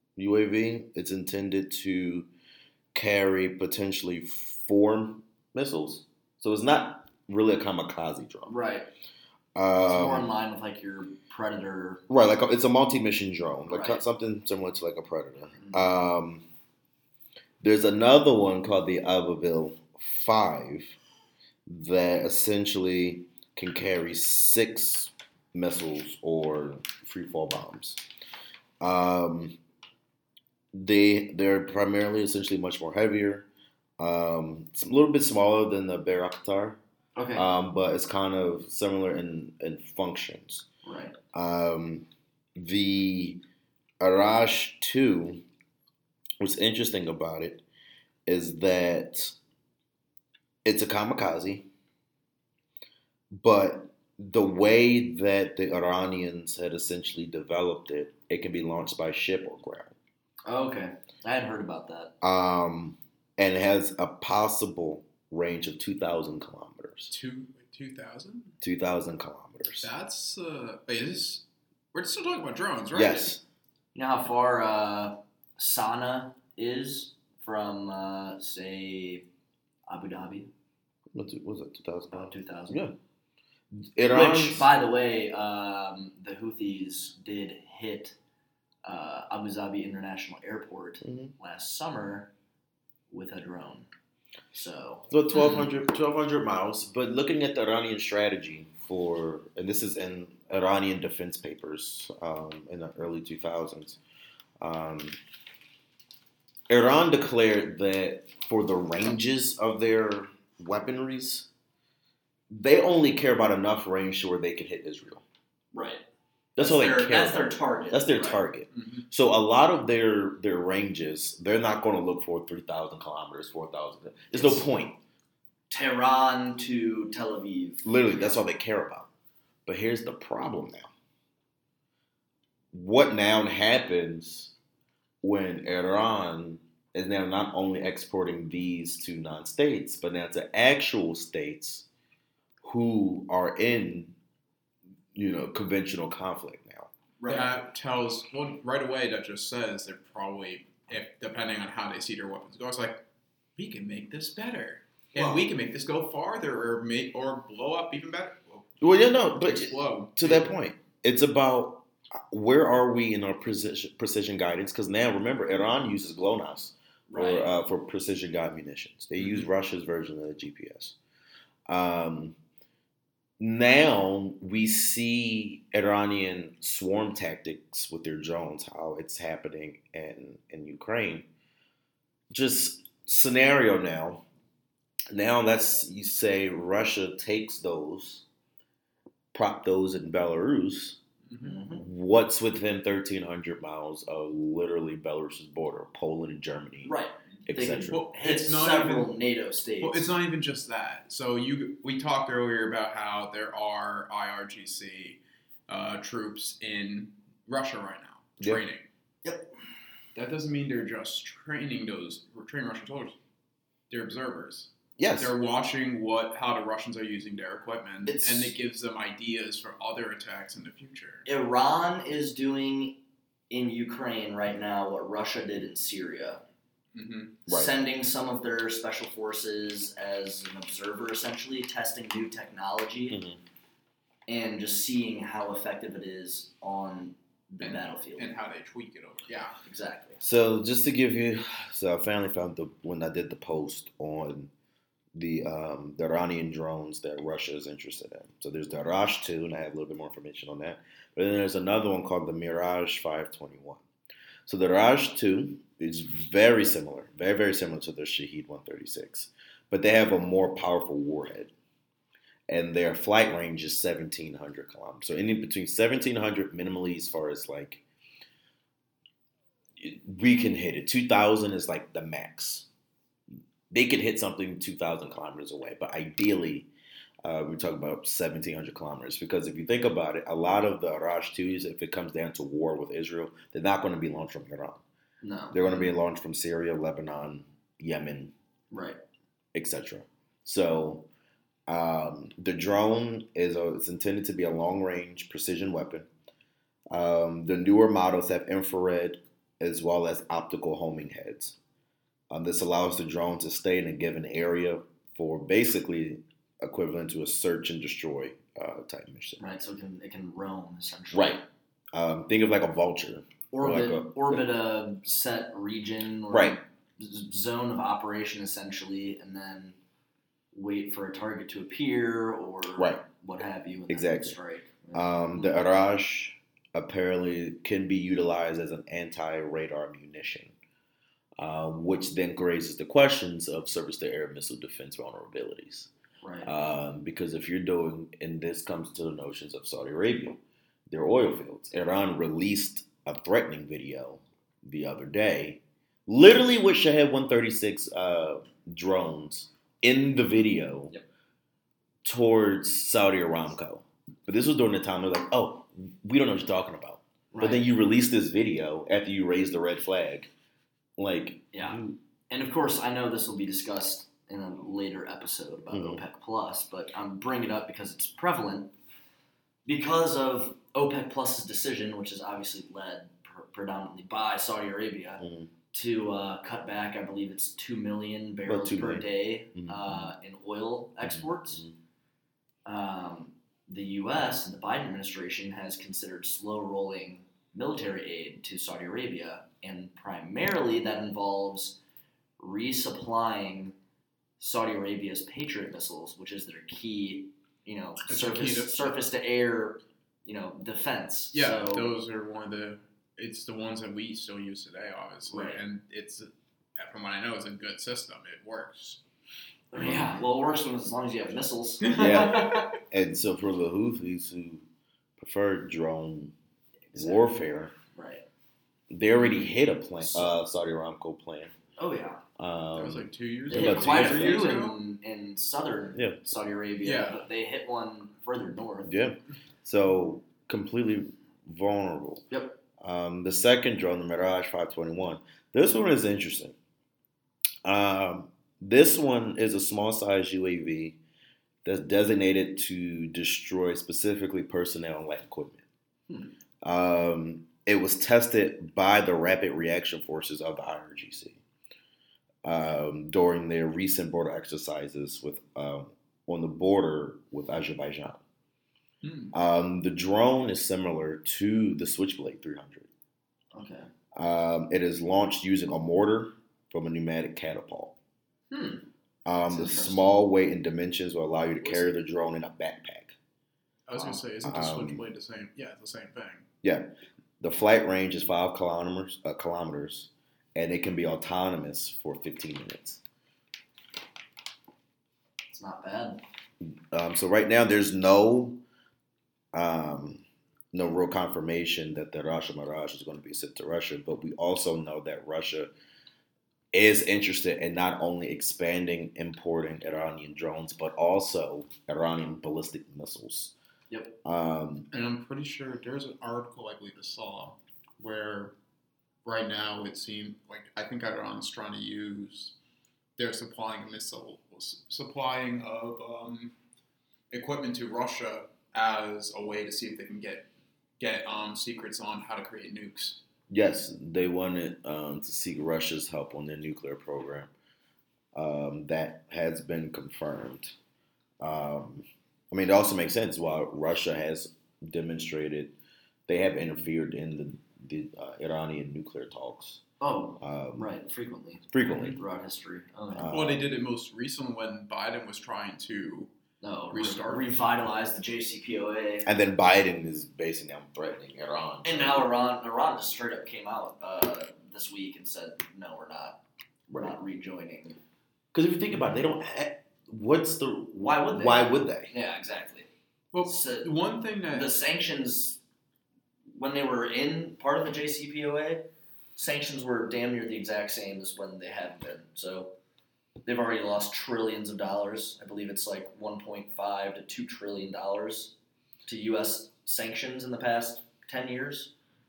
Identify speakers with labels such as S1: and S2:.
S1: UAV. It's intended to carry potentially four missiles. So it's not really a kamikaze drone.
S2: Right.
S1: Um,
S2: It's more in line with like your Predator.
S1: Right, like a, it's a multi-mission drone, like
S2: Right.
S1: something similar to like a Predator.
S2: Mhm.
S1: Um, there's another one called the Ababil Five that essentially can carry six missiles or free fall bombs. Um, they they're primarily essentially much more heavier. Um, it's a little bit smaller than the Bayraktar,
S2: Okay.
S1: um, but it's kind of similar in, in functions.
S2: right.
S1: Um, the Arash 2, what's interesting about it is that it's a kamikaze, but the way that the Iranians had essentially developed it, it can be launched by ship or ground.
S2: Okay. I hadn't heard about that.
S1: Um, and it has a possible range of 2,000 kilometers.
S3: Two two thousand.
S1: 2,000 kilometers.
S3: That's uh. Wait, is this? We're still talking about drones, right?
S1: Yes.
S2: You know how far uh, Sana is from, uh, say, Abu Dhabi?
S1: What's it, was it 2,000
S2: About 2,000.
S1: Yeah. Iran's,
S2: Which, by the way, um, the Houthis did hit uh, Abu Dhabi International Airport
S1: Mhm.
S2: last summer with a drone. So,
S1: So 1,200, 1,200 miles. But looking at the Iranian strategy for, and this is in Iranian defense papers um, in the early 2000s, um, Iran declared that for the ranges of their weaponries, they only care about enough range to where they can hit Israel.
S2: right.
S1: That's, all they
S2: their,
S1: care
S2: That's
S1: about.
S2: their target.
S1: That's their
S2: Right.
S1: target.
S3: Mhm.
S1: So a lot of their their ranges, they're not going to look for three thousand kilometers, four thousand. There's no point.
S2: Tehran to Tel Aviv.
S1: Literally, that's all they care about. But here's the problem now. What now happens when Iran is now not only exporting these to non-states, but now to actual states who are in, you know, conventional conflict now.
S2: Right.
S3: That tells well right away. That just says they're probably if depending on how they see their weapons go. It's like we can make this better, and
S2: Well-
S3: we can make this go farther or make or blow up even better. Well,
S1: Well, yeah, no, but
S3: explode
S1: to that point, it's about where are we in our precision, precision guidance? Because now, remember, Iran uses GLONASS
S2: right.
S1: for, uh, for precision guide munitions. They use Russia's version of the GPS. Um, now we see Iranian swarm tactics with their drones, how it's happening in, in Ukraine. Just scenario now. Now let's you say Russia takes those, prop those in Belarus.
S3: Mhm.
S2: Mhm.
S1: What's within 1,300 miles of literally Belarus's border, Poland and Germany,
S2: Right. They can
S1: etc.
S3: Well,
S2: hit
S3: it's not
S2: several
S3: even-
S2: NATO states.
S3: Well, it's not even just that. So you, we talked earlier about how there are IRGC uh, troops in Russia right now
S1: Yep.
S3: training.
S2: Yep.
S3: That doesn't mean they're just training those training Russian soldiers. They're observers.
S1: Yes,
S3: They're watching what how the Russians are using their equipment,
S2: It's-
S3: and it gives them ideas for other attacks in the future.
S2: Iran is doing in Ukraine right now what Russia did in Syria.
S3: Hmm
S1: Right.
S2: Sending some of their special forces as an observer, essentially, testing new technology
S1: Mhm.
S2: and just seeing how effective it is on the
S3: And-
S2: battlefield.
S3: And how they tweak it over. Yeah.
S2: exactly.
S1: So just to give you, so I finally found the when I did the post on the um, the Iranian drones that Russia is interested in. So there's the Arash two, and I have a little bit more information on that. But then there's another one called the Meraj 521. So the Arash 2 is very similar, very very similar to the Shahed 136, but they have a more powerful warhead. And their flight range is 1,700 kilometers. So anything between 1,700 minimally as far as like we can hit it. 2000 is like the max. they could hit something 2,000 kilometers away, but ideally, uh, we're talking about 1,700 kilometers. Because if you think about it, a lot of the Arash 2s, if it comes down to war with Israel, they're not going to be launched from Iran.
S2: No.
S1: They're going to be launched from Syria, Lebanon, Yemen,
S2: Right.
S1: etc. So um, the drone is a, it's intended to be a long range precision weapon. Um, the newer models have infrared as well as optical homing heads. Um, this allows the drone to stay in a given area for basically equivalent to a search and destroy uh, type mission.
S2: Right. So it can it can roam essentially.
S1: Right. Um, think of like a vulture.
S2: Orbit
S1: like a-
S2: orbit a set region or
S1: Right.
S2: zone of operation essentially, and then wait for a target to appear or
S1: Right.
S2: what have you.
S1: Exactly.
S2: Strike.
S1: Um, the Arash apparently can be utilized as an anti-radar munition, um, which then raises the questions of surface-to-air missile defense vulnerabilities.
S2: Right.
S1: Um, because if you're doing, and this comes to the notions of Saudi Arabia, their oil fields. Iran released a threatening video the other day, literally with Shahed 136 uh, drones in the video
S2: Yep.
S1: towards Saudi Aramco. But this was during the time they're like, oh, we don't know what you're talking about.
S2: right.
S1: But then you release this video after you raise the red flag. Like,
S2: Yeah. And of course, I know this will be discussed in a later episode about
S1: Mhm.
S2: OPEC Plus, but I'm bringing it up because it's prevalent because of OPEC Plus's decision, which is obviously led pr- predominantly by Saudi Arabia,
S1: Mhm.
S2: to uh, cut back. I believe it's two million barrels
S1: 2
S2: per
S1: million.
S2: day
S1: Mhm.
S2: uh, in oil exports.
S1: Mhm.
S2: Um, the U.S. and the Biden administration has considered slow rolling military aid to Saudi Arabia, and primarily that involves resupplying Saudi Arabia's Patriot missiles, which is their key, you know,
S3: It's
S2: surface
S3: to-
S2: surface to air, you know, defense.
S3: Yeah,
S2: so,
S3: those are one of the. It's the ones that we still use today, obviously,
S2: Right.
S3: and it's from what I know, it's a good system. It works.
S2: yeah. Well, it works when, as long as you have missiles.
S1: Yeah. And so for the Houthis who prefer drone
S2: Exactly.
S1: warfare,
S2: right.
S1: they already hit a plan, uh, Saudi Aramco plan.
S2: Oh yeah.
S1: Um,
S3: that was like two years
S2: They
S1: Yeah,
S2: hit
S3: ago.
S1: two
S2: quite a few in, in southern
S1: Yeah.
S2: Saudi Arabia,
S3: Yeah.
S2: but they hit one further north.
S1: yeah, so completely vulnerable.
S2: Yep.
S1: Um, the second drone, the Meraj 521, this one is interesting. Um, this one is a small size UAV that's designated to destroy specifically personnel and light equipment.
S2: Hmm.
S1: Um, it was tested by the Rapid Reaction Forces of the IRGC um, during their recent border exercises with um, on the border with Azerbaijan.
S3: Hmm.
S1: Um, the drone is similar to the Switchblade 300.
S2: Okay.
S1: Um, it is launched using a mortar from a pneumatic catapult.
S2: Hmm.
S1: Um, the small weight and dimensions will allow you to carry the drone in a backpack.
S3: I was gonna say, isn't the Switchblade the same? Yeah, it's the same thing.
S1: Yeah, the flight range is five kilometers, uh, kilometers, and it can be autonomous for 15 minutes.
S2: It's not bad.
S1: Um, so right now, there's no, um, no real confirmation that the Russia Meraj is going to be sent to Russia, but we also know that Russia is interested in not only expanding importing Iranian drones, but also Iranian ballistic missiles.
S2: Yep.
S1: Um,
S3: And I'm pretty sure there's an article I believe I saw where right now it seems like I think Iran's trying to use they're supplying missile supplying of um, equipment to Russia as a way to see if they can get get um, secrets on how to create nukes.
S1: yes, they wanted um, to seek Russia's help on their nuclear program. Um, that has been confirmed. Um, I mean, it also makes sense. While Russia has demonstrated they have interfered in the, the uh, Iranian nuclear talks
S2: Oh,
S1: um,
S2: right. Frequently.
S1: frequently.
S2: Throughout history. Oh.
S1: Uh,
S3: well, they did it most recently when Biden was trying to.
S2: no. re-
S3: restart.
S2: Revitalize the JCPOA.
S1: And then Biden is basically now threatening Iran.
S2: And now Iran, Iran just straight up came out uh, this week and said, "No, we're not. We're
S1: right?
S2: not rejoining."
S1: Because if you think about it, they don't. Ha- what's the
S2: Why would they?
S1: Why would they?
S2: Yeah, exactly.
S3: Well,
S2: So-
S3: one thing that
S2: the sanctions when they were in part of the JCPOA, sanctions were damn near the exact same as when they haven't been. So they've already lost trillions of dollars. I believe it's like 1.5 to 2 trillion dollars to U.S. sanctions in the past 10 years.